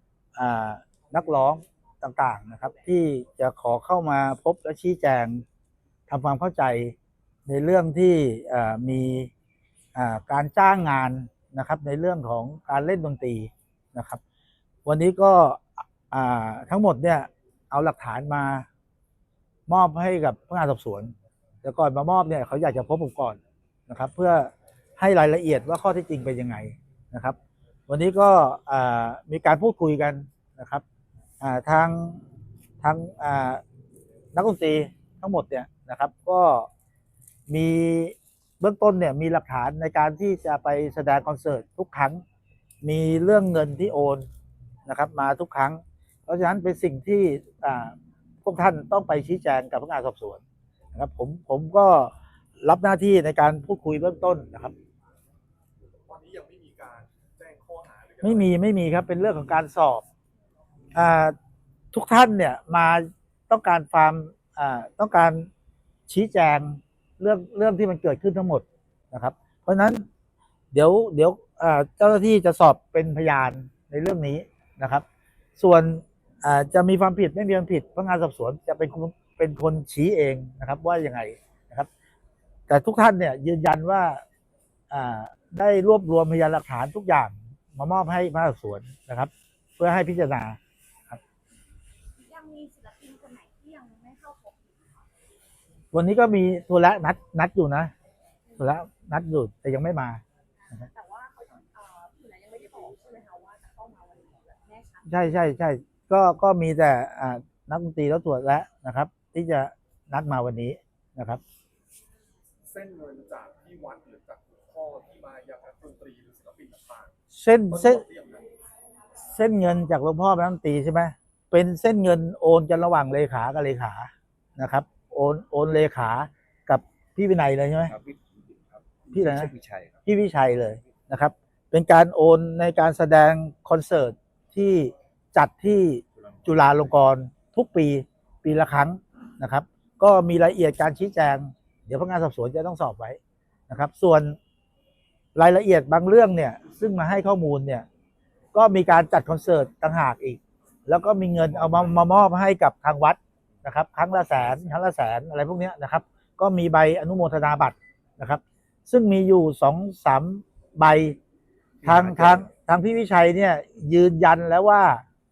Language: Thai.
นักร้องต่างๆนะครับ ที่จะขอเข้ามาพบและชี้แจงทำความเข้าใจในเรื่องที่มีการจ้างงานนะครับ ในเรื่องของการเล่นดนตรีนะครับ วันนี้ก็ทั้งหมดเนี่ยเอาหลักฐานมามอบให้กับพนักงานสอบสวน แต่ก่อนมามอบเนี่ยเขาอยากจะพบผมก่อนนะครับ เพื่อ ให้รายละเอียดว่าข้อที่จริงเป็นยังไงนะครับ วันนี้ก็มีการพูดคุยกันนะครับทางทางนักดนตรีทั้งหมดเนี่ยนะครับก็มีเบื้องต้นเนี่ยมีหลักฐานในการที่จะไปแสดงคอนเสิร์ตทุกครั้ง มีเรื่องเงินที่โอนนะครับมาทุกครั้ง เพราะฉะนั้นเป็นสิ่งที่พวกท่านต้องไปชี้แจงกับพนักงานสอบสวนนะครับผมผมก็รับหน้าที่ในการพูดคุยเบื้องต้นนะครับ ตอนนี้ยังไม่มีการแจ้งข้อหาหรือ ไม่มีไม่มีครับเป็นเรื่องของการสอบอทุกท่านเนี่ยมาต้องการความต้องการชี้แจงเรื่องเรื่องที่มันเกิดขึ้นทั้งหมดนะครับ เพราะฉะนั้นเดี๋ยวเดี๋ยวเจ้าหน้าที่จะสอบเป็นพยานในเรื่องนี้นะครับ ส่วนจะมีความผิดไม่มีความผิดพนักงานสอบสวนจะเป็นเป็นคนชี้เองนะครับ ว่าอยังไงนะครับ แต่ทุกท่านเนี่ยยืนยันว่าได้รวบรวมพยานหลักฐานทุกอย่าง มามอบให้พนักงานสอบสวนนะครับ เพื่อให้พิจารณา ยังมีศิลปินคนไหนที่ยังไม่เข้าพบอีกไหมคะวันนี้ก็มีตัวละนัดนัดอยู่นะตัวละนัดอยู่แต่ยังไม่มา แต่ว่าเขายังเอ่อผู้นั้นยังไม่ได้บอกใช่ไหมคะว่าจะเข้ามาวันไหนแบบแน่ชัดใช่ใช่ใช่ก็ก็มีแต่อ่านักดนตรีแล้วตรวจแล้วนะครับ ที่จะนัดมาวันนี้นะครับ เส้นเงินจากที่วัดหรือจากหลวงพ่อที่มายังนัก เส้นๆเส้นต้นทุนอย่างไรเส้นเงินจากหลวงพ่อพระนักดนตรีใช่ไหมเป็นเส้นเงินโอนกันระหว่างเลขากับเลขานะครับ โอนโอนเลขากับพี่วินัยเลยใช่ไหมครับพี่ครับพี่อะไรนะพี่ชัยครับพี่วิชัยเลยนะครับ เป็นการโอนในการแสดงคอนเสิร์ตที่จัดที่จุฬาลงกรณ์ทุกปีปีละครั้งนะครับ ก็มีรายละเอียดการชี้แจง เดี๋ยวพนักงานสอบสวนจะต้องสอบไว้นะครับ ส่วน รายละเอียดบางเรื่องเนี่ย ซึ่งมาให้ข้อมูลเนี่ย ก็มีการจัดคอนเสิร์ตต่างหากอีก แล้วก็มีเงินเอามามามอบให้กับทางวัดนะครับ ครั้งละแสนครั้งละแสนอะไรพวกนี้นะครับ ก็มีใบอนุโมทนาบัตรนะครับ ซึ่งมีอยู่สองสามใบทางทางทางพี่วิชัยเนี่ยยืนยันแล้วว่า